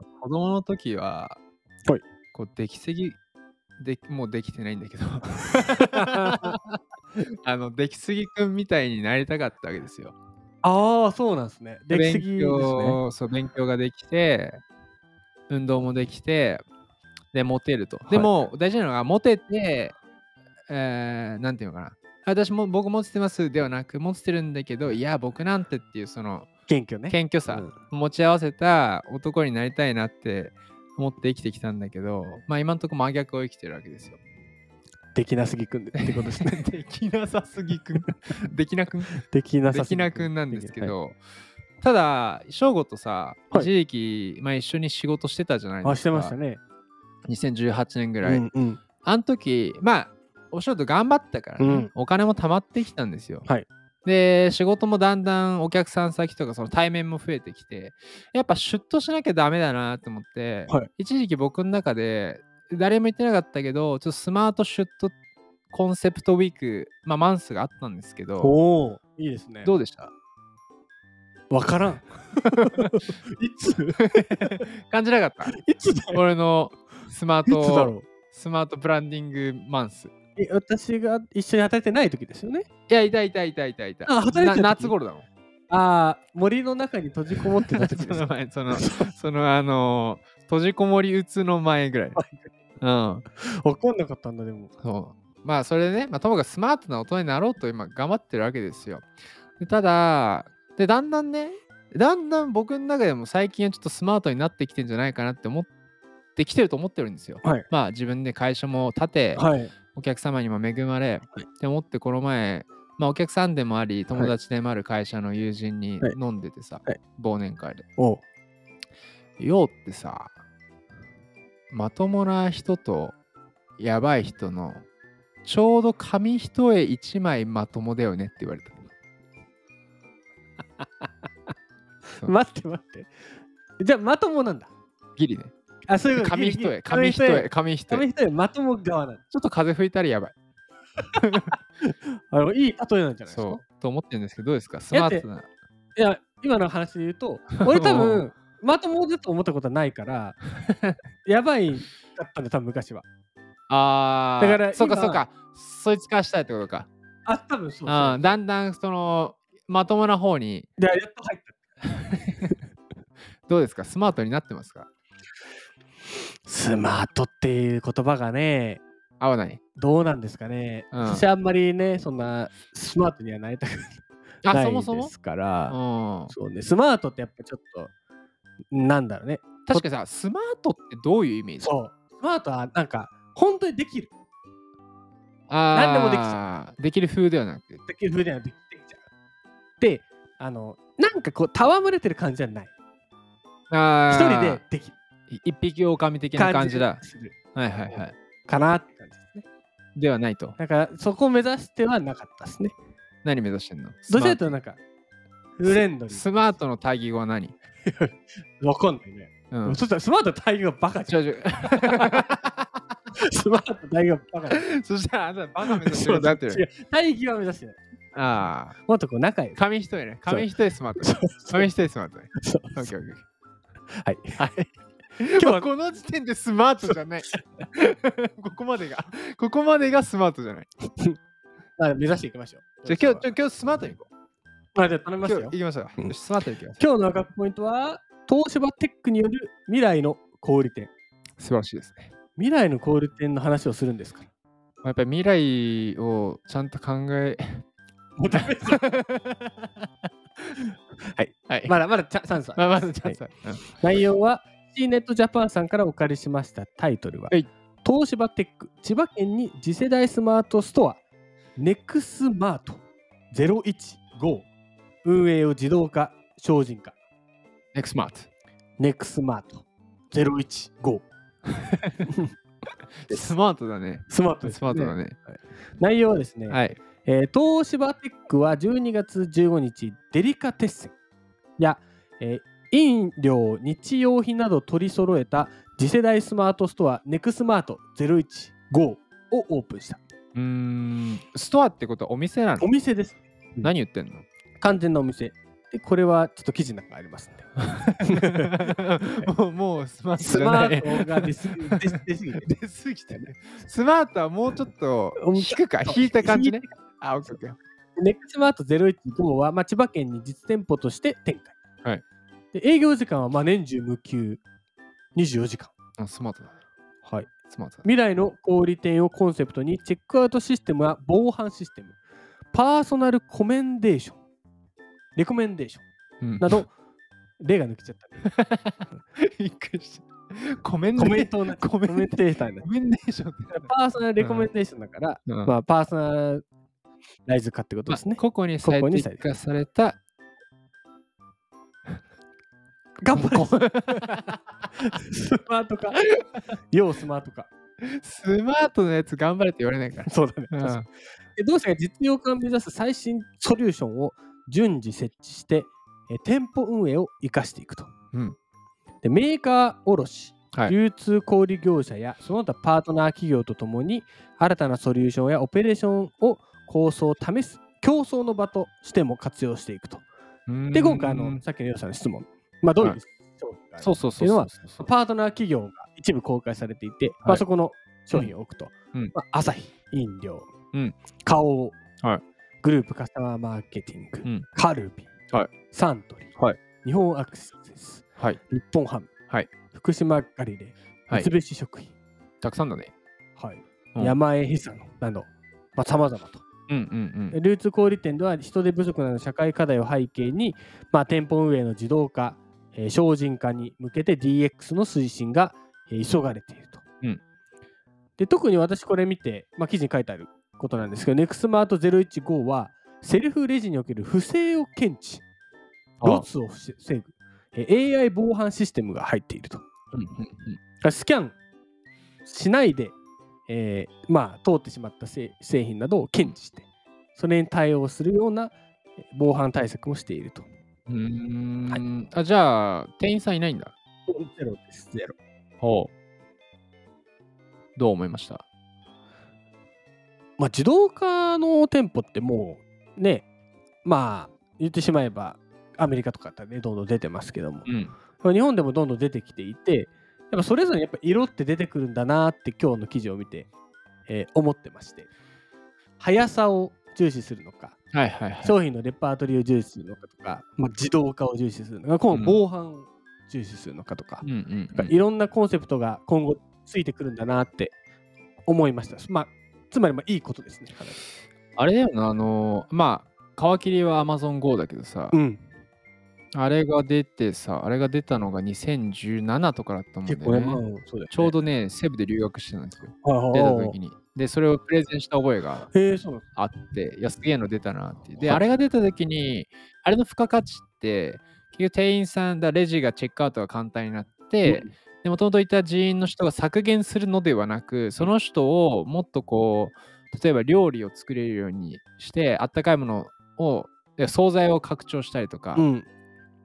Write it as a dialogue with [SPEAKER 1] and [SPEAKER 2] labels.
[SPEAKER 1] 子供の時は、
[SPEAKER 2] はい
[SPEAKER 1] こうできすぎでもうできてないんだけど
[SPEAKER 2] あ
[SPEAKER 1] あのできすぎくんみたいになりたかったわけですよ。
[SPEAKER 2] あそうなんですねできすぎ
[SPEAKER 1] 勉
[SPEAKER 2] ですね
[SPEAKER 1] 強そう勉強ができて運動もできてでモテると。
[SPEAKER 2] い
[SPEAKER 1] でも、大事なのがモテて、えー、なんていうのかなあ私も僕モテてますではなくモテてるんだけどいや僕なんてっていうその
[SPEAKER 2] 謙虚ね
[SPEAKER 1] 謙虚さ、持ち合わせた男になりたいなって思って生きてきたんだけど、まあ今のところ真逆を生きてるわけですよ。
[SPEAKER 2] できなすぎくんでってことですね
[SPEAKER 1] できなさすぎくん。 できなくん
[SPEAKER 2] できな
[SPEAKER 1] で
[SPEAKER 2] さす
[SPEAKER 1] き
[SPEAKER 2] ぎ
[SPEAKER 1] なくんなんですけど、ただ、翔吾とさ、
[SPEAKER 2] はい
[SPEAKER 1] 一時期、まあ、一緒に仕事してたじゃないですか。
[SPEAKER 2] あしてましたね
[SPEAKER 1] 2018年ぐらい。
[SPEAKER 2] うんうん
[SPEAKER 1] あの時、まあ、お仕事頑張ったからね、
[SPEAKER 2] うん
[SPEAKER 1] お金も貯まってきたんですよ。
[SPEAKER 2] はい
[SPEAKER 1] で、仕事もだんだんお客さん先とか、その対面も増えてきて、やっぱシュッとしなきゃダメだなと思って、
[SPEAKER 2] はい
[SPEAKER 1] 一時期僕の中で、誰も言ってなかったけど、ちょっとスマートシュッとコンセプトウィーク、まあ、マンスがあったんですけど、
[SPEAKER 2] おおいいですね
[SPEAKER 1] どうでした
[SPEAKER 2] わから んいつ
[SPEAKER 1] 感じなかった
[SPEAKER 2] いつだよ
[SPEAKER 1] 俺のスマー
[SPEAKER 2] いつだろ
[SPEAKER 1] ト、
[SPEAKER 2] う
[SPEAKER 1] スマートブランディングマンス。
[SPEAKER 2] え私が一緒に働いてない時ですよね
[SPEAKER 1] いや、いたいたいたいたいた。
[SPEAKER 2] あ働いてた
[SPEAKER 1] な
[SPEAKER 2] 時
[SPEAKER 1] 夏頃だもん。
[SPEAKER 2] ああ森の中に閉じこもってた時
[SPEAKER 1] そ
[SPEAKER 2] です
[SPEAKER 1] の
[SPEAKER 2] か
[SPEAKER 1] 前、その、その、あのー、閉じこもりうつの前ぐらい。うん。
[SPEAKER 2] わかんなかったんだでも
[SPEAKER 1] そう。まあ、それでね、まあ、ともかくスマートな大人になろうと今、頑張ってるわけですよ。でただ、で、だんだんね、だんだん僕の中でも最近はちょっとスマートになってきてんじゃないかなって思ってきてると思ってるんですよ。
[SPEAKER 2] はい
[SPEAKER 1] まあ、自分で会社も立て、
[SPEAKER 2] はい
[SPEAKER 1] お客様にも恵まれ、
[SPEAKER 2] はい
[SPEAKER 1] って思ってこの前、まあ、お客さんでもあり友達でもある会社の友人に
[SPEAKER 2] はい
[SPEAKER 1] 飲んでてさ、
[SPEAKER 2] はい
[SPEAKER 1] 忘年会で
[SPEAKER 2] お
[SPEAKER 1] 「よう」ってさまともな人とやばい人のちょうど紙一重一枚まともだよねって言われたそう
[SPEAKER 2] 待って待ってじゃあまともなんだ
[SPEAKER 1] ギリね
[SPEAKER 2] あそういうこと
[SPEAKER 1] 紙一重紙
[SPEAKER 2] 紙
[SPEAKER 1] 一
[SPEAKER 2] 一重
[SPEAKER 1] 重紙一
[SPEAKER 2] 紙
[SPEAKER 1] 重ち
[SPEAKER 2] 一重まとも側なんだ
[SPEAKER 1] ょっと風吹いたらやばい
[SPEAKER 2] あのいい例えなんじゃないです
[SPEAKER 1] そ
[SPEAKER 2] か
[SPEAKER 1] うと思ってるんですけどどうですかス
[SPEAKER 2] や
[SPEAKER 1] マ
[SPEAKER 2] って
[SPEAKER 1] ートない
[SPEAKER 2] や今の話で言う と俺多
[SPEAKER 1] う
[SPEAKER 2] 分まともだと思ったことはないからやばいだったんだ多分昔は
[SPEAKER 1] ああ、
[SPEAKER 2] だから
[SPEAKER 1] そうか
[SPEAKER 2] 今
[SPEAKER 1] そうか、そいつ化したいってことか。
[SPEAKER 2] あ多分そうそう
[SPEAKER 1] うん、だんだんそのまともな方に、
[SPEAKER 2] でやっと入っ
[SPEAKER 1] どうですか、スマートになってますか
[SPEAKER 2] たスマートっていう言葉がね
[SPEAKER 1] 合わない。
[SPEAKER 2] どうなんですかね、
[SPEAKER 1] うん
[SPEAKER 2] 私あんまりねそんなスマートにはなりたく
[SPEAKER 1] あ、
[SPEAKER 2] な
[SPEAKER 1] そ
[SPEAKER 2] い
[SPEAKER 1] もそも
[SPEAKER 2] で、すから
[SPEAKER 1] うん、
[SPEAKER 2] そうねスマートってやっぱちょっとなんだろうね
[SPEAKER 1] 確かにさ、スマートってどういうイメージ
[SPEAKER 2] そうスマートはなんか本当にできる
[SPEAKER 1] あ
[SPEAKER 2] 何でもできち
[SPEAKER 1] できできる風ではなく。
[SPEAKER 2] できる風ではできできちゃうであのなんかこう戯れてる感じじゃない
[SPEAKER 1] あ
[SPEAKER 2] 一人
[SPEAKER 1] ー
[SPEAKER 2] でできる
[SPEAKER 1] い一匹狼的な感じだ
[SPEAKER 2] が。する
[SPEAKER 1] はいはいはい。
[SPEAKER 2] かなって感じですね
[SPEAKER 1] ではないと。
[SPEAKER 2] だからそこを目指してはなかったですね
[SPEAKER 1] 何目指してんの
[SPEAKER 2] どちらかと
[SPEAKER 1] ス
[SPEAKER 2] いうと
[SPEAKER 1] マー
[SPEAKER 2] なんかフレンド
[SPEAKER 1] ト
[SPEAKER 2] リー
[SPEAKER 1] スマートの対義語は何
[SPEAKER 2] わかんないね、
[SPEAKER 1] うん。
[SPEAKER 2] そしたらスマート対応がバカじ
[SPEAKER 1] ち
[SPEAKER 2] ゃん
[SPEAKER 1] ょちょ
[SPEAKER 2] スマート対応がバカじゃん
[SPEAKER 1] そしたらあんたバカ目指して
[SPEAKER 2] そ
[SPEAKER 1] る
[SPEAKER 2] う
[SPEAKER 1] よだって
[SPEAKER 2] 違う大義は目指してない
[SPEAKER 1] ああ。
[SPEAKER 2] もっとこう仲良く
[SPEAKER 1] 紙一重ね。紙一重スマートね。紙一重スマートね。
[SPEAKER 2] そう
[SPEAKER 1] オッケーオッケー
[SPEAKER 2] はい
[SPEAKER 1] はい。
[SPEAKER 2] 今日
[SPEAKER 1] 今日
[SPEAKER 2] は
[SPEAKER 1] この時点でスマートじ ゃない。ここまでが、ここまでがスマートじゃない。
[SPEAKER 2] まあ目指していきましょう
[SPEAKER 1] じゃあ今日、じゃあ今日スマートに行こう。
[SPEAKER 2] まあじゃあ頼みます
[SPEAKER 1] 今
[SPEAKER 2] よ
[SPEAKER 1] 日行きましょう。
[SPEAKER 2] うん
[SPEAKER 1] よしスマートに行きましょ
[SPEAKER 2] 今日の赤ポイントは東芝テックによる未来の小売店
[SPEAKER 1] う。素晴らしいですね。
[SPEAKER 2] 未来の小売店の話をするんですから
[SPEAKER 1] まあやっぱり未来をちゃんと考え。
[SPEAKER 2] もうダメです はい。
[SPEAKER 1] はい。
[SPEAKER 2] まだ まだチャチャンスは
[SPEAKER 1] まあ、まずちゃんと。うん
[SPEAKER 2] 内容は C ネットジャパンさんからお借りしましたタイトルは、
[SPEAKER 1] はい
[SPEAKER 2] 東芝テック千葉県に次世代スマートストアネクスマート015運営を自動化精進化
[SPEAKER 1] ネクスマート。
[SPEAKER 2] ネクスマート015です
[SPEAKER 1] スマートだね。
[SPEAKER 2] スマートです、
[SPEAKER 1] スマートだね。
[SPEAKER 2] 内容はですね、
[SPEAKER 1] はい。
[SPEAKER 2] えー東芝テックは12月15日デリカテッセンや、えー飲料日用品など取り揃えた次世代スマートストアネクスマート015をオープンした
[SPEAKER 1] うーん、ストアってことはお店なの
[SPEAKER 2] お店です。
[SPEAKER 1] 何言っ てんの
[SPEAKER 2] 完全なお店。で、これはちょっと記事なんかありますんで。
[SPEAKER 1] もうもうスマート
[SPEAKER 2] ス
[SPEAKER 1] じゃな
[SPEAKER 2] マ
[SPEAKER 1] い
[SPEAKER 2] ートが出すぎ出す出すぎ て。
[SPEAKER 1] 出すぎてね。スマートはもうちょっと
[SPEAKER 2] うん
[SPEAKER 1] 引くか、引いた感じね
[SPEAKER 2] 引い。
[SPEAKER 1] あ、オッケーオッケー。
[SPEAKER 2] ネックスマート015は、まあ、千葉県に実店舗として展開。
[SPEAKER 1] はい
[SPEAKER 2] で営業時間はまあ年中無休24時間。
[SPEAKER 1] あスマートだね。
[SPEAKER 2] はい、
[SPEAKER 1] スマートだね。
[SPEAKER 2] 未来の小売店をコンセプトにチェックアウトシステムは防犯システム、パーソナルコメンデーション、レコメンデーション
[SPEAKER 1] うん
[SPEAKER 2] など、 例が抜けちゃった。
[SPEAKER 1] びっくりした。コメン ト
[SPEAKER 2] コメントをな
[SPEAKER 1] コ
[SPEAKER 2] コ
[SPEAKER 1] メ
[SPEAKER 2] メ
[SPEAKER 1] ン
[SPEAKER 2] ンテーターになっ
[SPEAKER 1] コメンテーション
[SPEAKER 2] ちゃう パーソナルレコメンデーションだから、
[SPEAKER 1] うん
[SPEAKER 2] まあ、パーソナライズ化ってこと
[SPEAKER 1] まあ
[SPEAKER 2] ですね。
[SPEAKER 1] 個々に
[SPEAKER 2] 個
[SPEAKER 1] 最
[SPEAKER 2] 々に
[SPEAKER 1] 適化された。
[SPEAKER 2] 頑張れ
[SPEAKER 1] こ
[SPEAKER 2] スマート 化。ようスマート化。
[SPEAKER 1] スマートのやつ頑張れって言われないか。
[SPEAKER 2] そうだね。確からにで同社が実用化を目指す最新ソリューションを順次設置して、えー店舗運営を生かしていくと。
[SPEAKER 1] うん
[SPEAKER 2] でメーカー卸、
[SPEAKER 1] はい
[SPEAKER 2] 流通小売業者やその他パートナー企業とともに新たなソリューションやオペレーションを構想を試す競争の場としても活用していくと。
[SPEAKER 1] うん
[SPEAKER 2] で、今回あの、さっきのヨウさんの質問、まあ、どういう商品があるか
[SPEAKER 1] そうそう
[SPEAKER 2] って
[SPEAKER 1] そう
[SPEAKER 2] いうの
[SPEAKER 1] そ
[SPEAKER 2] は
[SPEAKER 1] うそう。
[SPEAKER 2] パートナー企業が一部公開されていて、ま
[SPEAKER 1] は
[SPEAKER 2] あ、
[SPEAKER 1] い
[SPEAKER 2] そこの商品を置くと、
[SPEAKER 1] うん
[SPEAKER 2] まあ、朝日飲料、
[SPEAKER 1] うん
[SPEAKER 2] 花王、
[SPEAKER 1] はい
[SPEAKER 2] グループカスタマーマーケティング、
[SPEAKER 1] うん
[SPEAKER 2] カルビ、
[SPEAKER 1] はい
[SPEAKER 2] サントリー、
[SPEAKER 1] はい
[SPEAKER 2] 日本アクセス、
[SPEAKER 1] はい。
[SPEAKER 2] 日本ハム、
[SPEAKER 1] はい
[SPEAKER 2] 福島ガリレ
[SPEAKER 1] は
[SPEAKER 2] ー、
[SPEAKER 1] い
[SPEAKER 2] 三菱食品、
[SPEAKER 1] たくさんだね。
[SPEAKER 2] はい
[SPEAKER 1] うん
[SPEAKER 2] 山江久野など、まあ、様々と。
[SPEAKER 1] うんうん
[SPEAKER 2] 流通小売店では人手不足などの社会課題を背景に、まあ、店舗運営の自動化、えー精進化に向けて DX の推進が、えー急がれていると。
[SPEAKER 1] うん
[SPEAKER 2] で特に私これ見て、まあ、記事に書いてあることなんですけど NEXMART015 はセルフレジにおける不正を検知、
[SPEAKER 1] ああ
[SPEAKER 2] ロスを防ぐ、えー AI 防犯システムが入っていると。
[SPEAKER 1] うんうんうん
[SPEAKER 2] スキャンしないで、えーまあ、通ってしまった製製品などを検知して、それに対応するようなえー防犯対策もしていると。
[SPEAKER 1] うーんあ、じゃあ、店員さんいないんだ。
[SPEAKER 2] ゼロです、ゼロ。
[SPEAKER 1] ほう。どう思いました
[SPEAKER 2] まあ、自動化の店舗ってもう、ね、まあ、言ってしまえば、アメリカとかだったらね、どんどん出てますけども、
[SPEAKER 1] うん。
[SPEAKER 2] まあ日本でもどんどん出てきていて、やっぱそれぞれやっぱ色って出てくるんだなって今日の記事を見て、えー思ってまして、速さを重視するのか、
[SPEAKER 1] はいはいはい。
[SPEAKER 2] 商品のレパートリーを重視するのかとか、まあ、自動化を重視するのか、今
[SPEAKER 1] う
[SPEAKER 2] 後
[SPEAKER 1] ん
[SPEAKER 2] 防犯を重視するのかとか
[SPEAKER 1] う、んうん
[SPEAKER 2] なんかいろんなコンセプトが今後ついてくるんだなって思いました。まあ、つまりまあいいことですね。かなり
[SPEAKER 1] あれだよな、あのー、まあ、皮切りは AmazonGo だけどさ、
[SPEAKER 2] うん、
[SPEAKER 1] あれが出てさ、あれが出たのが2017とかだったもんだ
[SPEAKER 2] 結構ね、
[SPEAKER 1] よね。
[SPEAKER 2] うんそうだよね
[SPEAKER 1] ちょうどね、西部で留学してたんですよ。
[SPEAKER 2] ああ
[SPEAKER 1] 出た時に。で、それをプレゼンした覚えが
[SPEAKER 2] へえそうなんです
[SPEAKER 1] あって、いや、すげえの出たなっていう。で、
[SPEAKER 2] はい
[SPEAKER 1] あれが出た時に、あれの付加価値って、結局店員さんだ、レジがチェックアウトが簡単になって、
[SPEAKER 2] うん
[SPEAKER 1] で、もともといた人員の人が削減するのではなく、その人をもっとこう、例えば料理を作れるようにして、あったかいものを、で惣菜を拡張したりとか、
[SPEAKER 2] うん